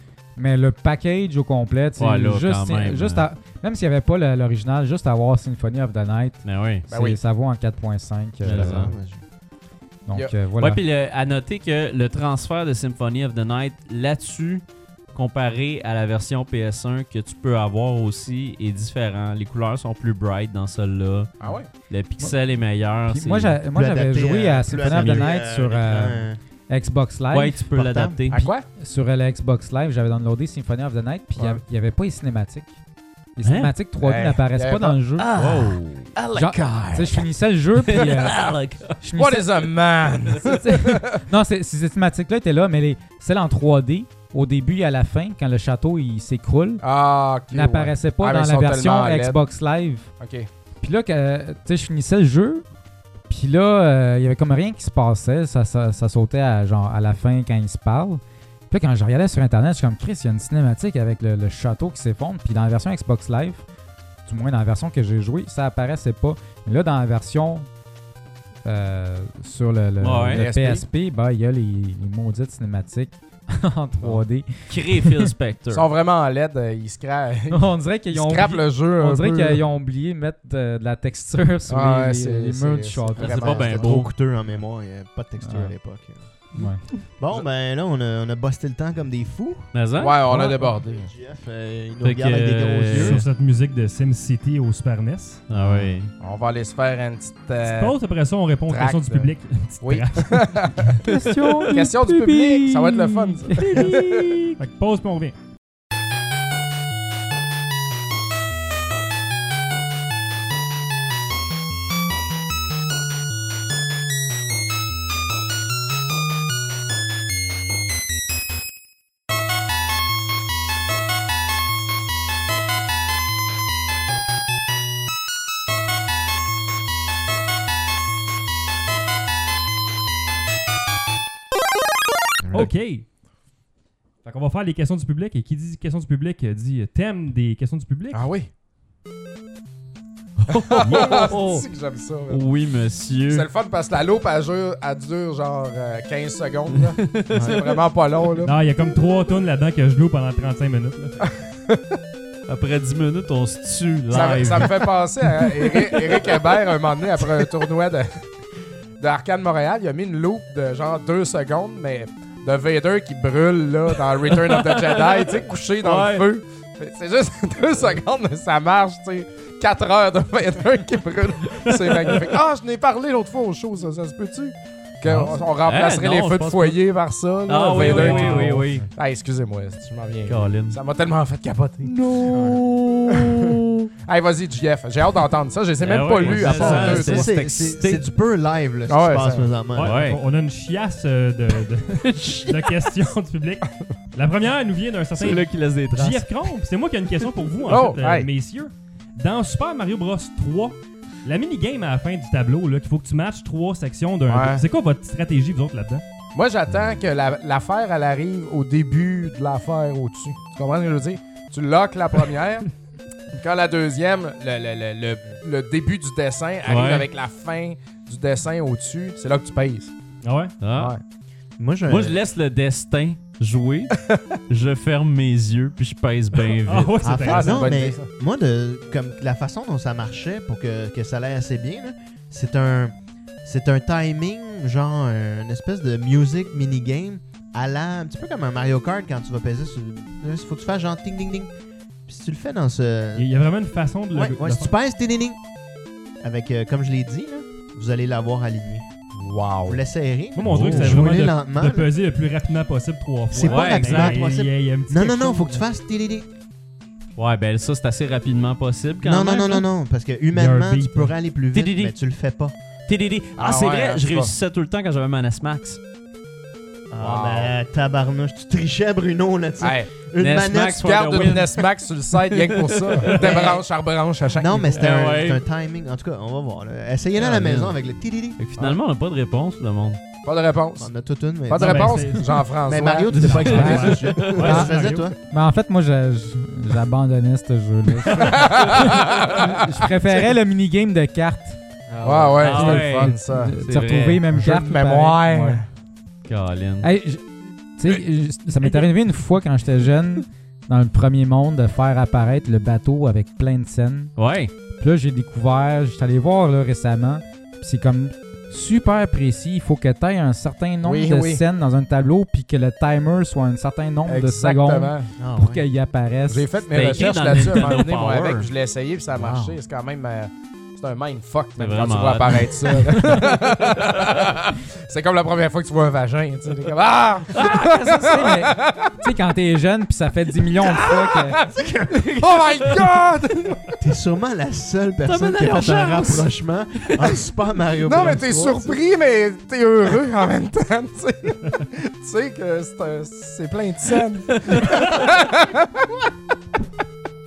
Mais le package au complet, tu sais, Ouais, là, juste, quand même, hein. juste à- même s'il n'y avait pas la- l'original, juste avoir Symphony of the Night, Mais oui. Ben c'est- oui. ça vaut en 4.5. euh, Mais ça. donc Yeah. euh, voilà. Ouais, puis le- à noter que le transfert de Symphony of the Night là-dessus, comparé à la version PS1 que tu peux avoir aussi, est différent. Les couleurs sont plus bright dans celle-là. ah ouais Le pixel est meilleur. Puis c'est- moi, j'a- moi, j'avais joué euh, à Symphony of the Night sur euh, Xbox Live. ouais, tu peux portable. l'adapter. à quoi Sur euh, la Xbox Live, j'avais downloadé Symphony of the Night, puis il n'y Ouais. avait, pas les cinématiques. Les Hein? cinématiques 3D Hey, n'apparaissent y avait Ah! pas dans le jeu. Wow. Genre, tu sais, je finissais le jeu, puis. euh, Ah, je finissais- What is a man? non, ces, ces cinématiques-là étaient là, mais les, celles en 3D, au début et à la fin, quand le château il s'écroule, Ah, ok. ouais. n'apparaissaient pas Ah, mais dans ils la sont version tellement laides. Xbox Live. Ok. Puis là, que, tu sais, je finissais le jeu, puis là, euh, il y avait comme rien qui se passait. Ça, ça- ça sautait à, genre, à la fin quand ils se parlent. Puis là, quand je regardais sur Internet, je suis comme, Chris, il y a une cinématique avec le, le château qui s'effondre. Puis dans la version Xbox Live, du moins dans la version que j'ai jouée, ça apparaissait pas. Mais là, dans la version euh, sur le, le- Ouais, le PSP. PSP, ben, il y a les, les maudites cinématiques en 3D. Créé Phil Ils Spector. sont vraiment en LED. euh, Ils scrapent on dirait qu'ils ils ont scrapent oublié- le jeu. on un dirait peu, qu'ils là. ont oublié mettre euh, de, de la texture sur Ah, ouais, les, c'est- les c'est- murs du Ah, c'est château. vraiment- C'est pas bien C'était beau. trop coûteux en mémoire. Il n'y avait pas de texture Ah. à l'époque. Ouais. Bon, ben là, on a, on a busté le temps comme des fous. Mais hein? Ouais, on a débordé. Jeff, euh, il nous Fait regarde que, avec des gros euh, yeux. Sur cette musique de SimCity au Super E NES. Ah oui. On va aller se faire une petite. euh, Petite pause, après ça, on répond aux tract, questions du euh, public. Petite oui. tract. Question, Question du public, ça va être le fun, ça. Fait que pause, puis on revient. OK. Fait qu'on va faire les questions du public. Et qui dit questions du public euh, dit euh, thème des questions du public. Ah oui. Oh. C'est que j'aime ça. man. Oui, C'est monsieur. le fun parce que la loupe, elle dure, elle dure genre euh, 15 secondes. là. C'est vraiment pas long. Là. Non, il y a comme trois tonnes là-dedans que je loue pendant 35 minutes. là. Après 10 minutes, on se tue live. Ça, me- ça me fait penser à Eric, Eric Hébert, un moment donné, après un tournoi de, de Arcade Montréal, il a mis une loupe de genre 2 secondes, mais de Vader qui brûle là, dans Return of the Jedi, tu sais, couché dans Ouais. le feu. C'est juste 2 secondes, mais ça marche, tu sais. 4 heures de Vader qui brûle. C'est magnifique. Ah, je n'ai parlé l'autre fois au show, ça, ça se peut-tu? Non. Qu'on on remplacerait Eh, non, les je feux de pense foyer par ça. là, Ah oui, oui, Vader qui oui, brûle. oui, Ah, excusez-moi, si je m'en viens. oui. Colin. Ça m'a tellement fait capoter. Hey, vas-y, JF. J'ai hâte d'entendre ça. Je les ai Eh même ouais, pas ouais, lus c'est à ça, part deux, C'est- trois. c'est- C'est excité. c'est du peu live là, ce Ah qui ouais, se passe ça- présentement. Ouais, Ouais. On on a une chiasse euh, de, de- de questions du public. La première elle nous vient d'un certain C'est là qui laisse des traces. JF Cromp. C'est moi qui ai une question pour vous, en Oh, fait, euh, hey. messieurs. Dans Super Mario Bros 3, la minigame à la fin du tableau, là, qu'il faut que tu matches trois sections d'un. Ouais. C'est quoi votre stratégie, vous autres, là-dedans Moi, j'attends que la- l'affaire, elle arrive au début de l'affaire au-dessus. Tu comprends ce que je veux dire? Tu loques la première. quand la deuxième, le, le- le- le- le début du dessin arrive Ouais. avec la fin du dessin au-dessus, c'est là que tu pèses. Ah ouais Ah. Moi, je, Moi, je laisse le destin jouer. je ferme mes yeux, puis je pèse bien vite. Ah ouais, En c'est fait, vrai. c'est une non, bonne mais idée, ça. moi, de, comme la façon dont ça marchait pour que, que ça allait assez bien, là, c'est un, c'est un timing, genre un- une espèce de music minigame à la, un petit peu comme un Mario Kart quand tu vas peser sur, là, faut que tu fasses genre ting ding ding. Puis si tu le fais dans ce, Il y a vraiment une façon de le. ouais, de ouais, le si tu pèses ting ding ding, avec euh, comme je l'ai dit, là, vous allez l'avoir aligné. Wow. Vous l'essayez. Moi, mon truc, c'est Jouez-le vraiment de, Oh, lentement, de là. peser le plus rapidement possible trois fois. C'est pas Ouais, l'accident mais- Il y possible. a- il y a un petit Non, quelque non, non, chose, faut que tu là. fasses ting ding ding. Ouais, ben ça, c'est assez rapidement possible quand Non, non, même. non, là. non, non, parce que humainement, tu beat, pourrais aller plus vite, Tididi. mais tu le fais pas. TDD. Ah, Ah c'est ouais, vrai, hein, je je sais réussissais tout le temps quand j'avais mon Max. Ah, Wow. Ah, ben, tabarnouche, tu trichais, Bruno, là-dessus. Hey, Une Nes manette, Max, tu tu for the gardes win. une Nesmax sur le site rien que pour ça. Des branches, par branche à chaque. Non, mais c'était Eh un, ouais. c'était un timing. En tout cas, on va voir. là. Essayez-le à Ah, la maison merde. avec le tididi. Fait que finalement, on n'a pas de réponse, le monde. Pas de réponse. On a toute une, mais. Pas de Non, ben, réponse, c'est- Jean-François. mais Mario, tu t'es pas expliqué Ouais. ce sujet. Comment tu faisais, Mario. toi Mais en fait, moi, je- je- j'abandonnais ce jeu-là. je préférais le minigame de cartes. Ouais, ouais, Ah c'était ouais. le fun, ça. De- c'est de retrouver vrai. même Jeu carte. de mémoire. pareil. Colin. Ouais. Hey, je- tu sais, je- ça m'est arrivé une fois quand j'étais jeune, dans le premier monde, de faire apparaître le bateau avec plein de scènes. Ouais. Puis là, j'ai découvert, j'étais allé voir là, récemment, puis c'est comme super précis. Il faut que tu aies un certain nombre Oui, de oui. scènes dans un tableau, puis que le timer soit un certain nombre de secondes Exactement. Ah, pour ouais. qu'il apparaisse. J'ai fait C'était mes Ben, écrit recherches dans là-dessus à un Nintendo moment donné, moi, Power. avec, puis je l'ai essayé, puis ça a Wow. marché. C'est quand même. euh, c'est un mindfuck, C'est même quand tu vraiment vois hot. apparaître ça. C'est comme la première fois que tu vois un vagin. Tu sais, t'es comme, ah! Tu sais, mais- tu sais, quand t'es jeune, puis ça fait 10 millions de fois que. Oh my god! T'es sûrement la seule personne mène qui à a fait un l'urgence. rapprochement en Super Mario non, Bros. mais t'es 3, surpris, mais t'es heureux en même temps. Tu sais, Tu sais que c'est un- c'est plein de scènes. tu sais.